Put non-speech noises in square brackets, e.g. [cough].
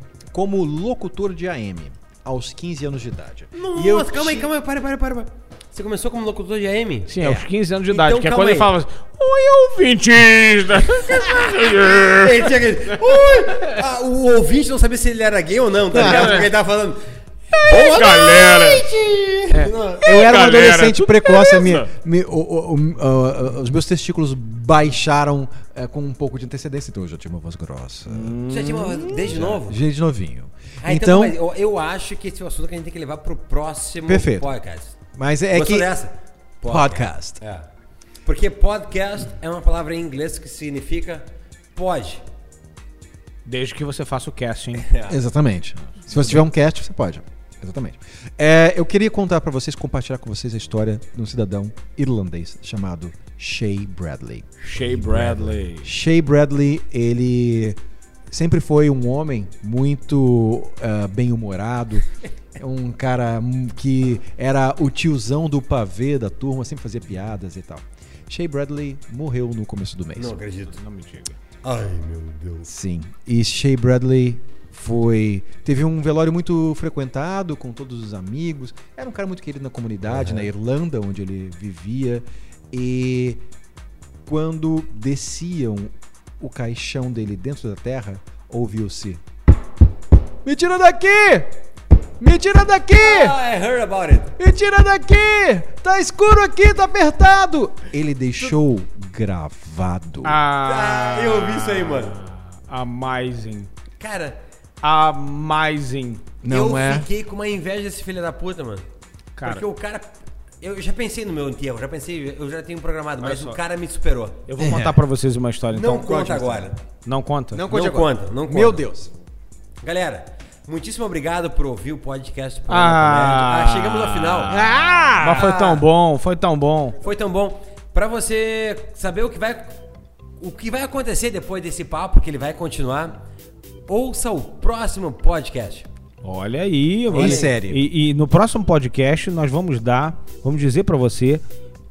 como locutor de AM aos 15 anos de idade. Nossa, E eu calma aí, ti- calma aí, para, para, para. para. Você começou como locutor de AM? Sim, aos 15 anos de Então, idade, que é calma quando ele aí. fala assim, oi, ouvintistas. [laughs] Ele tinha aquele, "Ui!" Ah, o ouvinte não sabia se ele era gay ou não, tá Ah, ligado? é. Porque ele tava falando. Boa galera. noite! Não, Eu era um Galera, adolescente tudo precoce. a beleza. minha- me- o- o- o- a- a- os meus testículos baixaram é, com um pouco de antecedência, então eu já tinha uma voz grossa. tu Já tinha uma, desde novo? Gente novinho. Ah, Hum. então, mas eu, eu acho que esse é o assunto que a gente tem que levar pro próximo Perfeito. podcast. mas é Gostou que. dessa? Podcast. É. Porque podcast é uma palavra em inglês que significa pode. [laughs] Desde que você faça o casting. Exatamente. Se você tiver um cast, você pode. Exatamente. É, eu queria contar pra vocês, compartilhar com vocês a história de um cidadão irlandês chamado Shea Bradley. Shea Bradley. Shea Bradley, ele sempre foi um homem muito ah, bem-humorado. É Um cara hum, que era o tiozão do pavê da turma, sempre fazia piadas e tal. Shea Bradley morreu no começo do mês. Não acredito. Não me diga. Ai, meu Deus. Sim. E Shea Bradley foi. Teve um velório muito frequentado com todos os amigos. Era um cara muito querido na comunidade, na Irlanda, onde ele vivia. E quando desciam o caixão dele dentro da terra, ouviu-se: Me tira daqui! Me tira daqui! I heard about it. Me tira daqui! Tá escuro aqui, tá apertado! Ele deixou gravado. Ah, Tá, eu ouvi isso aí, mano. Amazing. Cara, Amazing. Não eu é? fiquei com uma inveja desse filho da puta, mano. Cara. Porque o cara. Eu já pensei no meu enterro, já pensei, eu já tenho programado, mas só. o cara me superou. Eu vou contar pra vocês uma história, então. não conta É. agora. Não conta? Não agora. conta, não conta. Meu Deus. Galera, Muitíssimo obrigado por ouvir o podcast. Por Ah. ah, chegamos ao final. Ah! Mas foi tão bom, foi tão bom. Foi tão bom. Pra você saber o que vai o que vai acontecer depois desse papo, que ele vai continuar, ouça o próximo podcast. Olha aí, Em série. E, e no próximo podcast nós vamos dar, vamos dizer pra você